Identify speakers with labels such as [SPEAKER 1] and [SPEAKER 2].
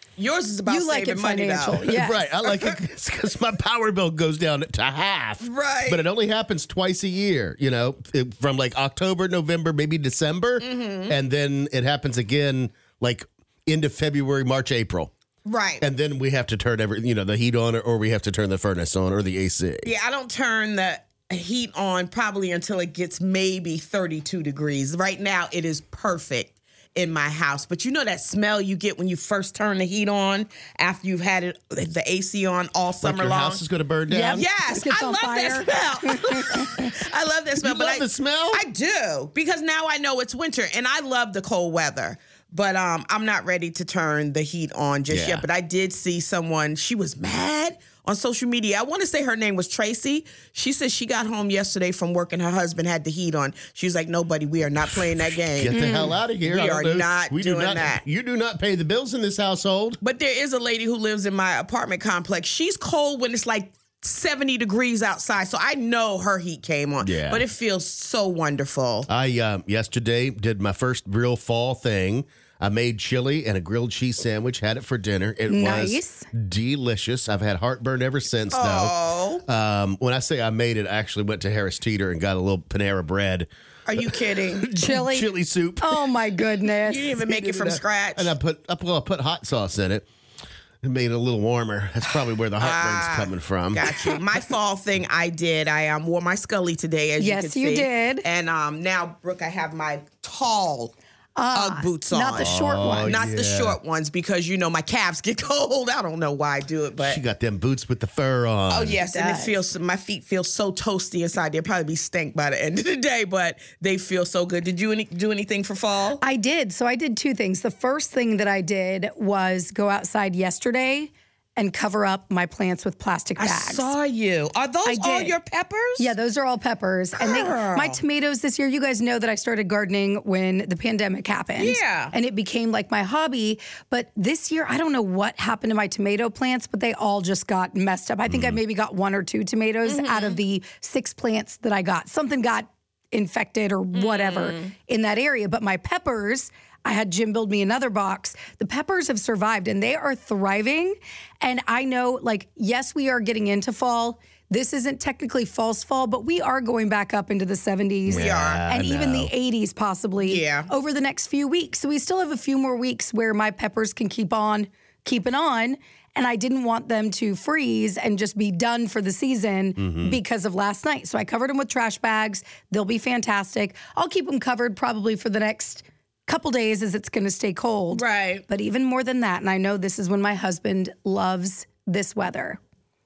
[SPEAKER 1] Yours is about
[SPEAKER 2] You like
[SPEAKER 1] saving
[SPEAKER 2] it
[SPEAKER 1] money
[SPEAKER 2] financial.
[SPEAKER 1] though.
[SPEAKER 2] Yes.
[SPEAKER 3] Right, I like it because my power bill goes down to half.
[SPEAKER 1] Right.
[SPEAKER 3] but it only happens twice a year. You know, it- from like October, November, maybe December,
[SPEAKER 1] Mm-hmm.
[SPEAKER 3] and then it happens again like into February, March, April.
[SPEAKER 1] Right.
[SPEAKER 3] And then we have to turn every, you know, the heat on, or we have to turn the furnace on, or the AC.
[SPEAKER 1] yeah, I don't turn the heat on probably until it gets maybe 32 degrees. Right now it is perfect in my house. But you know that smell you get when you first turn the heat on after you've had it the AC on all
[SPEAKER 3] Like
[SPEAKER 1] summer
[SPEAKER 3] your
[SPEAKER 1] long?
[SPEAKER 3] house is going to burn down.
[SPEAKER 2] Yep.
[SPEAKER 1] Yes,
[SPEAKER 2] Gets
[SPEAKER 1] I
[SPEAKER 2] on
[SPEAKER 1] love
[SPEAKER 2] fire.
[SPEAKER 1] that smell. I love that smell.
[SPEAKER 3] You
[SPEAKER 1] but
[SPEAKER 3] love
[SPEAKER 1] I,
[SPEAKER 3] the smell?
[SPEAKER 1] I do because now I know it's winter, and I love the cold weather. But um, I'm not ready to turn the heat on just
[SPEAKER 3] Yeah.
[SPEAKER 1] yet. But I did see someone; she was mad on social media. I want to say her name was Tracy. She said she got home yesterday from work, and her husband had the heat on. She was like, "Nobody, we are not playing that game."
[SPEAKER 3] Get the hell out of here.
[SPEAKER 1] Mm-hmm. We
[SPEAKER 3] I don't
[SPEAKER 1] are
[SPEAKER 3] know.
[SPEAKER 1] not
[SPEAKER 3] we do
[SPEAKER 1] doing
[SPEAKER 3] not,
[SPEAKER 1] that.
[SPEAKER 3] You do not pay the bills in this household.
[SPEAKER 1] But there is a lady who lives in my apartment complex. She's cold when it's like 70 degrees outside. So I know her heat came on.
[SPEAKER 3] Yeah.
[SPEAKER 1] But it feels so wonderful.
[SPEAKER 3] I uh, yesterday did my first real fall thing. I made chili and a grilled cheese sandwich. Had it for dinner. It
[SPEAKER 2] Nice.
[SPEAKER 3] was delicious. I've had heartburn ever since,
[SPEAKER 1] Oh,
[SPEAKER 3] though. Um, when I say I made it, I actually went to Harris Teeter and got a little Panera bread
[SPEAKER 1] are you kidding? You
[SPEAKER 2] Chili.
[SPEAKER 3] chili soup.
[SPEAKER 2] Oh my goodness.
[SPEAKER 1] didn't even make it from
[SPEAKER 3] And I-
[SPEAKER 1] scratch.
[SPEAKER 3] And I put I put, well, I put hot sauce in it. It made it a little warmer. That's probably where the heartburn's coming from.
[SPEAKER 1] Got you. My fall thing I did. I um, wore my Scully today, as
[SPEAKER 2] Yes,
[SPEAKER 1] you can
[SPEAKER 2] you
[SPEAKER 1] see.
[SPEAKER 2] did.
[SPEAKER 1] And um, now, Brooke, I have my tall UGG boots on.
[SPEAKER 2] Ah, Not the short one.
[SPEAKER 1] Not the
[SPEAKER 3] Oh, yeah.
[SPEAKER 1] short ones because, you know, my calves get cold. I don't know why I do it, but.
[SPEAKER 3] She got them boots with the fur on.
[SPEAKER 1] Oh yes, and it
[SPEAKER 2] does.
[SPEAKER 1] feels my feet feel so toasty inside. They'll probably be stank by the end of the day, but they feel so good. Did you any, do anything for fall?
[SPEAKER 2] I did. So I did two things. The first thing that I did was go outside yesterday and cover up my plants with plastic
[SPEAKER 1] I
[SPEAKER 2] bags.
[SPEAKER 1] saw you. Are those all
[SPEAKER 2] did.
[SPEAKER 1] your peppers?
[SPEAKER 2] Yeah, those are all peppers. And they, my tomatoes this year, you guys know that I started gardening when the pandemic happened.
[SPEAKER 1] Yeah.
[SPEAKER 2] And it became like my hobby. But this year, I don't know what happened to my tomato plants, but they all just got messed up. I think I maybe got one or two tomatoes out of the six plants that I got. Something got infected or whatever in that area. But my peppers, I had Jim build me another box. The peppers have survived and they are thriving. And I know, like, yes, we are getting into fall. This isn't technically false fall, but we are going back up into the 70s.
[SPEAKER 3] We are.
[SPEAKER 2] And
[SPEAKER 3] I
[SPEAKER 2] even the
[SPEAKER 3] know.
[SPEAKER 2] 80s, possibly,
[SPEAKER 1] Yeah.
[SPEAKER 2] over the next few weeks. So we still have a few more weeks where my peppers can keep on keeping on. And I didn't want them to freeze and just be done for the season
[SPEAKER 3] Mm-hmm.
[SPEAKER 2] because of last night. So I covered them with trash bags. They'll be fantastic. I'll keep them covered probably for the next couple days as it's going to stay cold.
[SPEAKER 1] Right.
[SPEAKER 2] But even more than that, and I know this is when my husband loves this weather